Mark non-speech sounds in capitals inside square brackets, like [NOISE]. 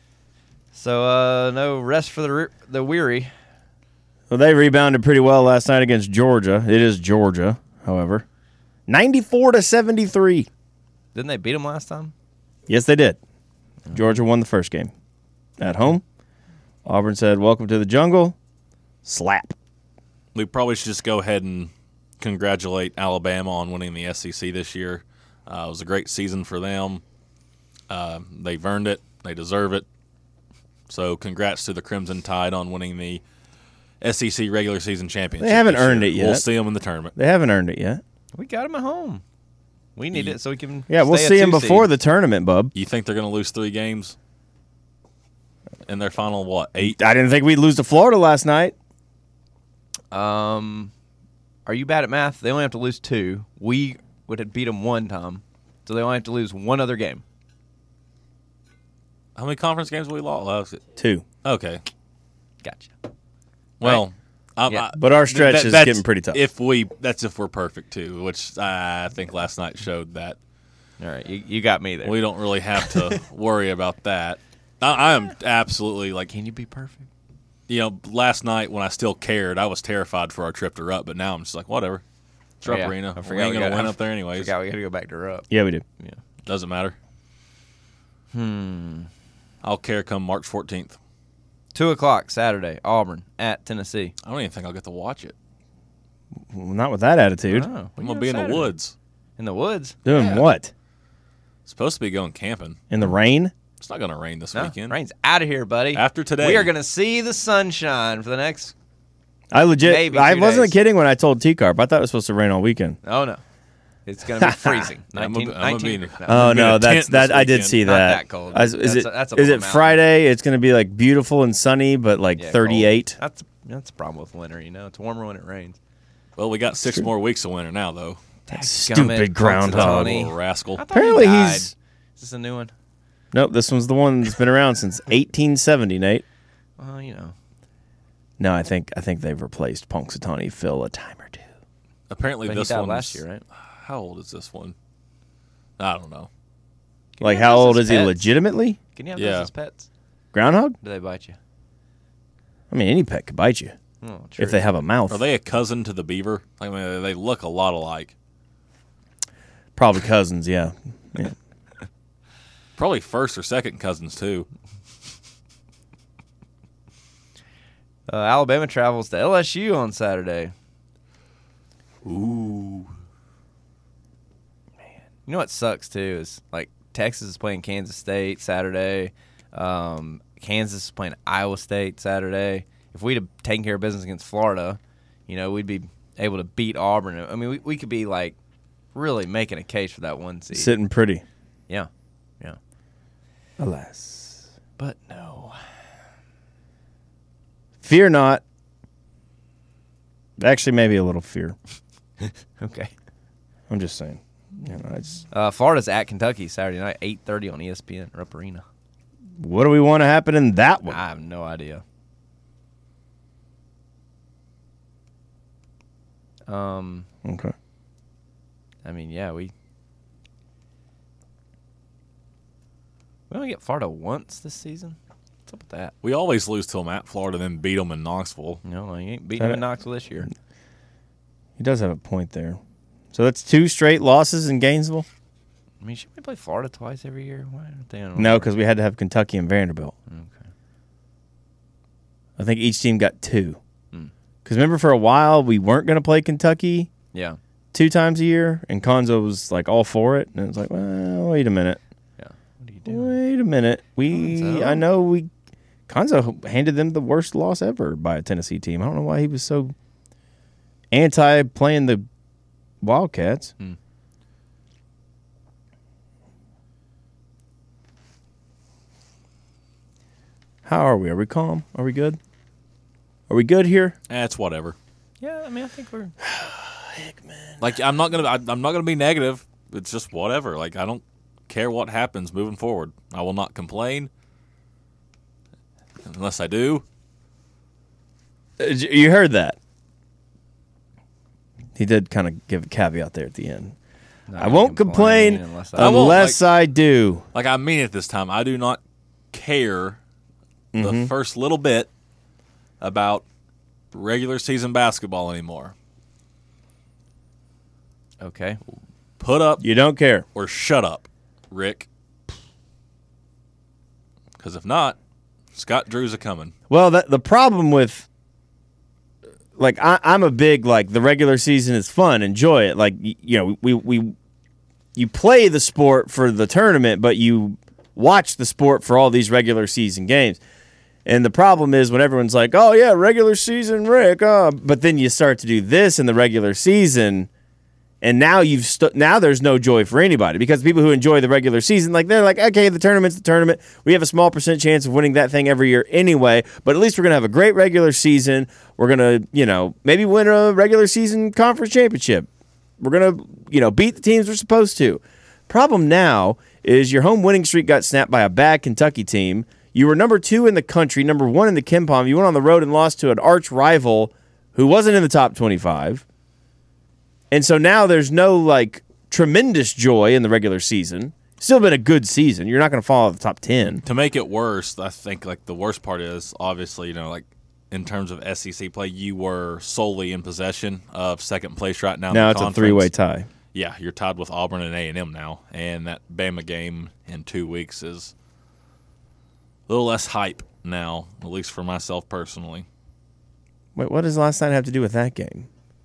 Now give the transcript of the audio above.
so uh, no rest for the re- the weary. Well, they rebounded pretty well last night against Georgia. It is Georgia, however, ninety-four to seventy-three. Didn't they beat him last time? Yes, they did. Georgia won the first game at home. Auburn said, "Welcome to the jungle." Slap. we probably should just go ahead and congratulate Alabama on winning the SEC this year. Uh, it was a great season for them. Uh, they've earned it. They deserve it. So, congrats to the Crimson Tide on winning the SEC regular season championship. They haven't this year. earned it yet. We'll see them in the tournament. They haven't earned it yet. We got him at home. We need it so we can. Yeah, we'll stay a see him two before seed. the tournament, bub. You think they're going to lose three games in their final what eight? I didn't think we'd lose to Florida last night. Um, are you bad at math? They only have to lose two. We would have beat them one time, so they only have to lose one other game. How many conference games will we lost? Two. Okay, Gotcha. well, I'm, Yeah. I- But our Th- stretch that- is that's getting pretty tough. If we, that's if we're perfect too, which I think last night showed that All right, you, you got me there. we don't really have to worry about that. I, I am absolutely like Can you be perfect? you know last night when I still cared, I was terrified for our trip to Rupp, but now I'm just like whatever. It's Rupp Yeah, Arena. I I forgot we ain't we gonna got- win I up there anyways. Forgot we got to go back to Rupp. Yeah, we do. Yeah. Doesn't matter. Hmm. I'll care come March 14th. Two o'clock Saturday, Auburn at Tennessee. I don't even think I'll get to watch it. Well, not with that attitude. Oh, I'm gonna be in the woods. In the woods. Doing what? Supposed to be going camping. In the rain? It's not gonna rain this No, weekend. rain's out of here, buddy. After today. we are gonna see the sunshine for the next. I legit. Maybe I two wasn't days. kidding when I told T Carp. I thought it was supposed to rain all weekend. Oh no, it's gonna [LAUGHS] be freezing. I'm 19, a- I'm a Uh, 19 beater. No. Oh gonna no, tent that's this that. I did weekend. see Not that. that cold. I was- is That's it a- that's a is it mountain. Friday? It's going to be like beautiful and sunny, but like Yeah, cold. 38. That's that's the problem with winter. You know, it's warmer when it rains. Well, we got six more weeks of winter now, though. That Dadgummit, stupid groundhog. Punxsutawney. Little rascal. I thought Apparently he died. he's- Is this a new one? Nope, this one's the one that's been around since 1870, Nate. Well, you know. No, I think I think they've replaced Punxsutawney Phil a time or two. Apparently, But he this died one last year, right? How old is this one? I don't know. Like, have how those old as is he pets? legitimately? Can you have Yeah. those as pets? Groundhog? Do they bite you? I mean, any pet could bite you Oh, true. if they have a mouth. Are they a cousin to the beaver? I mean, they look a lot alike. Probably cousins, yeah. yeah. Probably first or second cousins too. uh, Alabama travels to LSU on Saturday. Ooh. You know what sucks too is like Texas is playing Kansas State Saturday. Um, Kansas is playing Iowa State Saturday. If we'd have taken care of business against Florida, you know, we'd be able to beat Auburn. I mean, we, we could be like really making a case for that one seed. Sitting pretty. Yeah, yeah. Alas. But no, [LAUGHS] Fear not. Actually, maybe a little fear. okay. I'm just saying. You know, it's, Uh, Florida's at Kentucky Saturday night, eight thirty on E ESPN Rupp Arena. what do we want to happen in that one? I have no idea. Um, Okay. I mean, yeah, we we only get Florida once this season. What's up with that? We always lose to them at Florida, then beat them in Knoxville. No, no, you ain't beating them in Knoxville this year. He does have a point there. So that's two straight losses in Gainesville? I mean, should we play Florida twice every year? Why aren't they? On No, because we had to have Kentucky and Vanderbilt. Mm, Okay. I think each team got two. Because remember, for a while, we weren't going to play Kentucky Yeah. two times a year, and Konzo was like all for it. And it was like, well, wait a minute. Yeah. What do you do? Wait a minute. We, Konzo. I know we, Konzo handed them the worst loss ever by a Tennessee team. I don't know why he was so anti playing the Wildcats. How are we? Are we calm? Are we good? Are we good here? Eh, it's whatever. Yeah, I mean, I think we're. Like I'm not gonna, I, I'm not gonna be negative. It's just whatever. Like I don't care what happens moving forward. I will not complain unless I do. Uh, j- You heard that. He did kind of give a caveat there at the end. I won't complain, unless, I, I won't, do. Like I mean it this time. I do not care Mm-hmm. the first little bit about regular season basketball anymore. Okay. Put up You don't care. or shut up, Rick. Because if not, Scott Drew's a coming. Well, that, the problem with like I, I'm a big like the regular season is fun, enjoy it. Like y- you know, we we you play the sport for the tournament, but you watch the sport for all these regular season games. And the problem is when everyone's like, "Oh yeah, regular season, Rick," uh, but then you start to do this in the regular season. And now you've st- now there's no joy for anybody because people who enjoy the regular season, like they're like, okay, the tournament's the tournament. We have a small percent chance of winning that thing every year anyway. But at least we're gonna have a great regular season. We're gonna, you know, maybe win a regular season conference championship. We're gonna, you know, beat the teams we're supposed to. Problem now is your home winning streak got snapped by a bad Kentucky team. You were number two in the country, number one in the Kempom. You went on the road and lost to an arch rival who wasn't in the top twenty-five. And so now there's no like tremendous joy in the regular season. Still been a good season. You're not going to fall out of the top 10. To make it worse, I think like the worst part is obviously you know like in terms of SEC play, you were solely in possession of second place right now. in Now the it's a conference. three way tie. yeah, you're tied with Auburn and A and M now, and that Bama game in two weeks is a little less hype now, at least for myself personally. Wait, what does last night have to do with that game?